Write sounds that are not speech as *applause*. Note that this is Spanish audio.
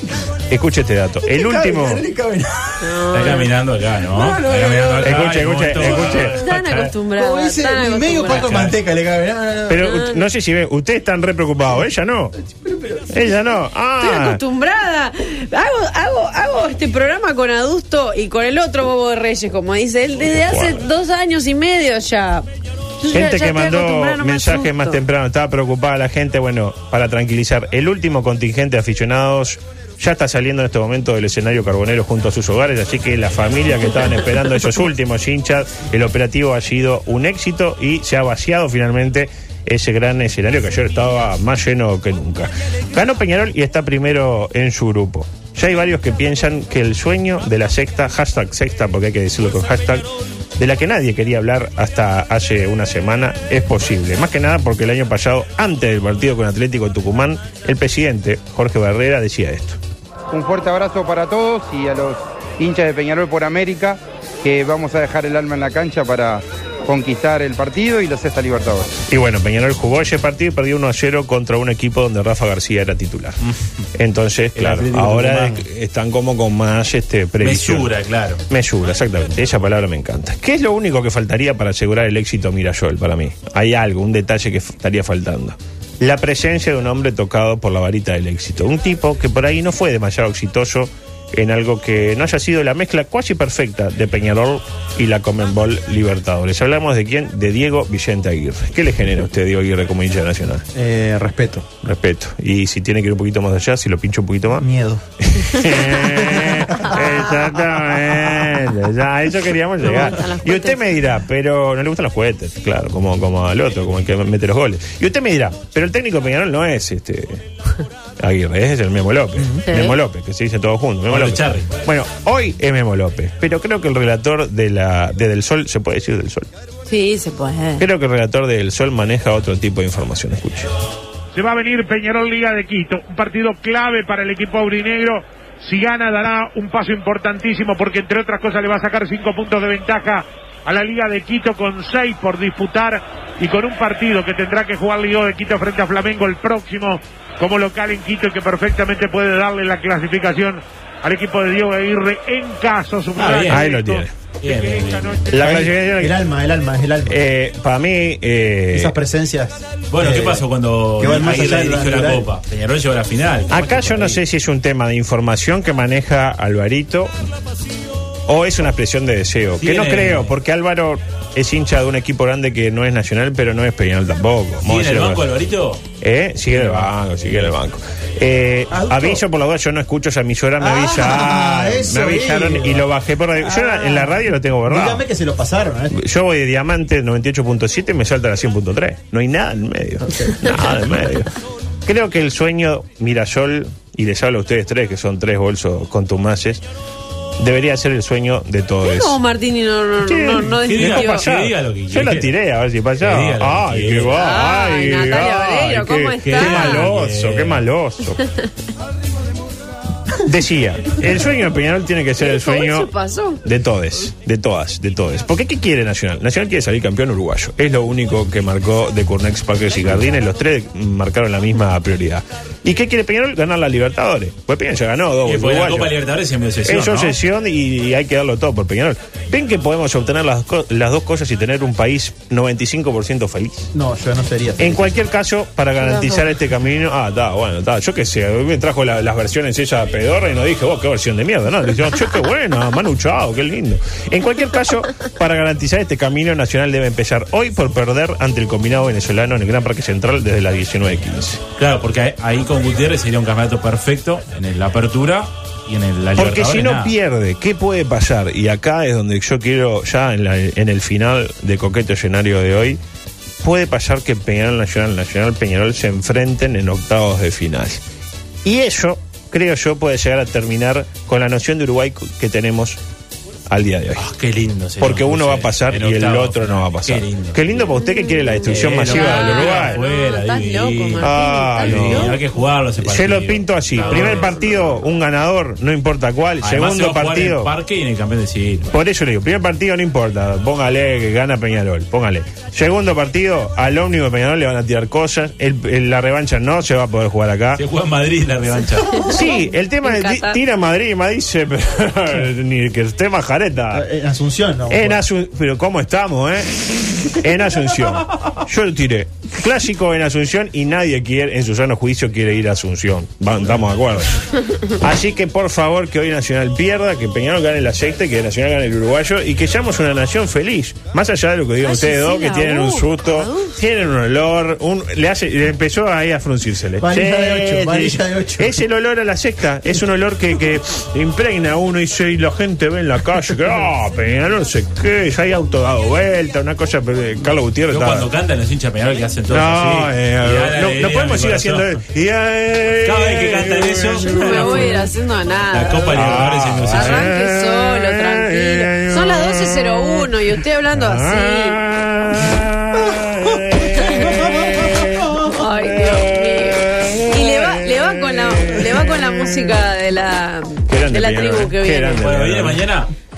Escuche este dato. El último. Está caminando acá, ¿no? No, no, Está caminando acá. Escuche, como escuche, todo. escuche. Están acostumbrados. Como dice, están ni medio acostumbrados. pato de manteca le cabe. No, no, no. Pero ut- no sé si ve, ustedes están re preocupados, *laughs* ella no. Ella no. Estoy Ah, acostumbrada. Hago, hago, hago este programa con Adusto y con el otro Bobo de Reyes, como dice él, desde hace dos años y medio ya. Yo ya- ya gente estoy que mandó acostumbrada, no me mensajes asusto. más temprano. Estaba preocupada la gente. Bueno, para tranquilizar, el último contingente de aficionados ya está saliendo en este momento del escenario carbonero junto a sus hogares. Así que la familia que estaban esperando *laughs* esos últimos hinchas, el operativo ha sido un éxito y se ha vaciado finalmente. Ese gran escenario que ayer estaba más lleno que nunca. Ganó Peñarol y está primero en su grupo. Ya hay varios que piensan que el sueño de la sexta, hashtag sexta, porque hay que decirlo con hashtag, de la que nadie quería hablar hasta hace una semana, es posible. Más que nada porque el año pasado, antes del partido con Atlético Tucumán, el presidente, Jorge Barrera, decía esto. Un fuerte abrazo para todos y a los hinchas de Peñarol por América, que vamos a dejar el alma en la cancha para conquistar el partido y la Cesta Libertadores. Y bueno, Peñarol jugó ese partido y perdió 1 a 0 contra un equipo donde Rafa García era *laughs* titular. Entonces, El claro, Atlético ahora Tucumán. es- están como con más este, previsión. Mesura, claro. Mesura, exactamente. Esa palabra me encanta. ¿Qué es lo único que faltaría para asegurar el éxito Mirayol para mí? Hay algo, un detalle que f- estaría faltando. La presencia de un hombre tocado por la varita del éxito. Un tipo que por ahí no fue demasiado exitoso en algo que no haya sido la mezcla cuasi perfecta de Peñarol y la Comenbol Libertadores. Hablamos de quién? De Diego Vicente Aguirre. ¿Qué le genera a usted, Diego Aguirre, como hincha nacional? Eh, respeto. Respeto. Y si tiene que ir un poquito más allá, si lo pincho un poquito más. Miedo. Exactamente. Ya, a eso queríamos llegar. gustan los Y usted cohetes. me dirá, pero no le gustan los cohetes, claro, como, como al otro, como el que mete los goles. Y usted me dirá, pero el técnico de Peñarol no es este. Aguirre, es el Memo López. Sí. Memo López, que se dice todos juntos. Memo Pablo López. Charri. Bueno, hoy es Memo López, pero creo que el relator de la de Del Sol, se puede decir Del Sol. Sí, se puede. Creo que el relator de Del Sol maneja otro tipo de información, escuche. Se va a venir Peñarol Liga de Quito, un partido clave para el equipo aurinegro. Si gana dará un paso importantísimo porque entre otras cosas le va a sacar cinco puntos de ventaja a la Liga de Quito con seis por disputar y con un partido que tendrá que jugar Liga de Quito frente a Flamengo el próximo como local en Quito y que perfectamente puede darle la clasificación al equipo de Diego Aguirre en caso Ah, bien. Ahí lo tiene. Bien, bien, bien. La El, clasificación- el alma, el alma, es el alma. Eh, para mí. eh, Esas presencias. Bueno, ¿qué eh, pasó cuando que van más allá Aguirre de lo dirigió la natural? Copa? Peñarol llegó a la final. Acá yo no sé si es un tema de información que maneja Alvarito o es una expresión de deseo. Que no Tiene- creo, porque Álvaro es hincha de un equipo grande que no es nacional, pero no es Peñarol tampoco. Vamos a ¿Sigue en el decirlo banco, así. Alvarito? ¿Eh? Sigue en el banco, sigue en el banco. Eh, Adulto. aviso por la duda, yo no escucho esa emisora, me Ah, avisa. eso me avisaron iba. y lo bajé por radio. Yo Ah. en la radio lo tengo borrado. Dígame que se lo pasaron, ¿eh? Yo voy de diamante 98.7 y me salta la 100.3. No hay nada en medio. Nada en medio. Creo que el sueño Mirasol, y les hablo a ustedes tres, que son tres bolsos contumaces, debería ser el sueño de todos. Es como Martini no, no, ¿Qué? no, no ¿Qué dijo desmintió. pasar? Que diga lo que Yo la quiera. tiré a ver si Que diga pasaba. lo que Ay, qué quiera. va. Ay, Ay, Natalia ay, Oreiro, ¿cómo qué, qué está? maloso, qué maloso. Decía, el sueño de Peñarol tiene que ser el Eso, sueño eso pasó. de todes, de todas, de todes. Porque ¿qué quiere Nacional? Nacional quiere salir campeón uruguayo. Es lo único que marcó de Curnex, Packers y Jardines. Los tres marcaron la misma prioridad. ¿Y qué quiere Peñarol? Ganar la Libertadores. Pues Peñarol ya ganó dos. Que fue la uruguayos. Copa Libertadores en mi obsesión, Es ¿no? obsesión y, y hay que darlo todo por Peñarol. ¿Ven que podemos obtener las, co- las dos cosas y tener un país 95% feliz? No, yo no sería. En cualquier caso, para garantizar este camino. Ah, está, bueno, está. Yo qué sé, hoy me trajo la- las versiones esa pedorra y no dije, vos, qué versión de mierda, ¿no? Le dije, yo qué buena, Manu Chao, qué lindo. En cualquier caso, para garantizar este camino, Nacional debe empezar hoy por perder ante el combinado venezolano en el Gran Parque Central desde las 19.15. Claro, porque ahí- ahí con Gutiérrez sería un campeonato perfecto en el- la apertura y en el, la Porque Libertadores, si no nada. pierde, ¿qué puede pasar? Y acá es donde yo quiero, ya en, la- en el final de Coqueto Escenario de hoy, puede pasar que Peñarol Nacional, Nacional Peñarol se enfrenten en octavos de final. Y eso, creo yo, puede llegar a terminar con la noción de Uruguay cu- que tenemos al día de hoy. Ah, qué lindo. sería Porque un uno va a cruce pasar en y el octavo. otro no va a pasar. Qué lindo. para usted que quiere la destrucción Eh, masiva lo- del Ah, Uruguay. fuera, No, estás divino. loco, Martín, Ah, estás no. loco. Hay que jugarlo ese partido. Se lo pinto así. Claro. Primer partido, un ganador, no importa cuál. Además, se va Segundo a jugar En partido. el parque y en el campeón de siglo. Por eso le digo, primer partido no importa, póngale que gana Peñarol, póngale. Segundo partido, al ómnibus de Peñarol le van a tirar cosas, el- el- la revancha no se va a poder jugar acá. Se juega en Madrid la revancha. *laughs* Sí, el tema En es, di- Qatar. tira Madrid y Madrid se... *laughs* ni que esté más jareta. Eh, En Asunción, no. En Bueno. Asun- pero ¿cómo estamos, eh? En Asunción. Yo lo tiré. Clásico en Asunción y nadie quiere, en su sano juicio, quiere ir a Asunción. Va- Estamos de acuerdo. Así que por favor que hoy Nacional pierda, que Peñarol gane la sexta y que Nacional gane el uruguayo y que seamos una nación feliz. Más allá de lo que digan Ay, ustedes sí, dos, sí, que la tienen un boca, susto, uf. tienen un olor, un- le, hace, le empezó ahí a fruncírsele. Varilla Sí, de ocho, sí. varilla de ocho. Es el olor a la secta, es un olor que, que impregna a uno y, se- y la gente ve en la calle que, ah, Peñarol, no sé qué, ya hay auto dado vuelta, una cosa, pero, eh, Carlos Gutiérrez Yo estaba- cuando cantan los hinchas Peñarol que hacen todo No, así. eh, y da la no, alegría no a podemos ir mi corazón. haciendo... y, eh, Cada vez que cantan eso, Yo no me voy a ir haciendo nada. La Copa Libertadores en los "Eh, Arranque solo, eh, tranquilo. Son las 12.01 y usted hablando eh, así. Ay, Dios mío. Y le va, le va con la le va con la música de la, Qué grande, de la Peñarol, tribu que qué viene. grande. Bueno, viene mañana.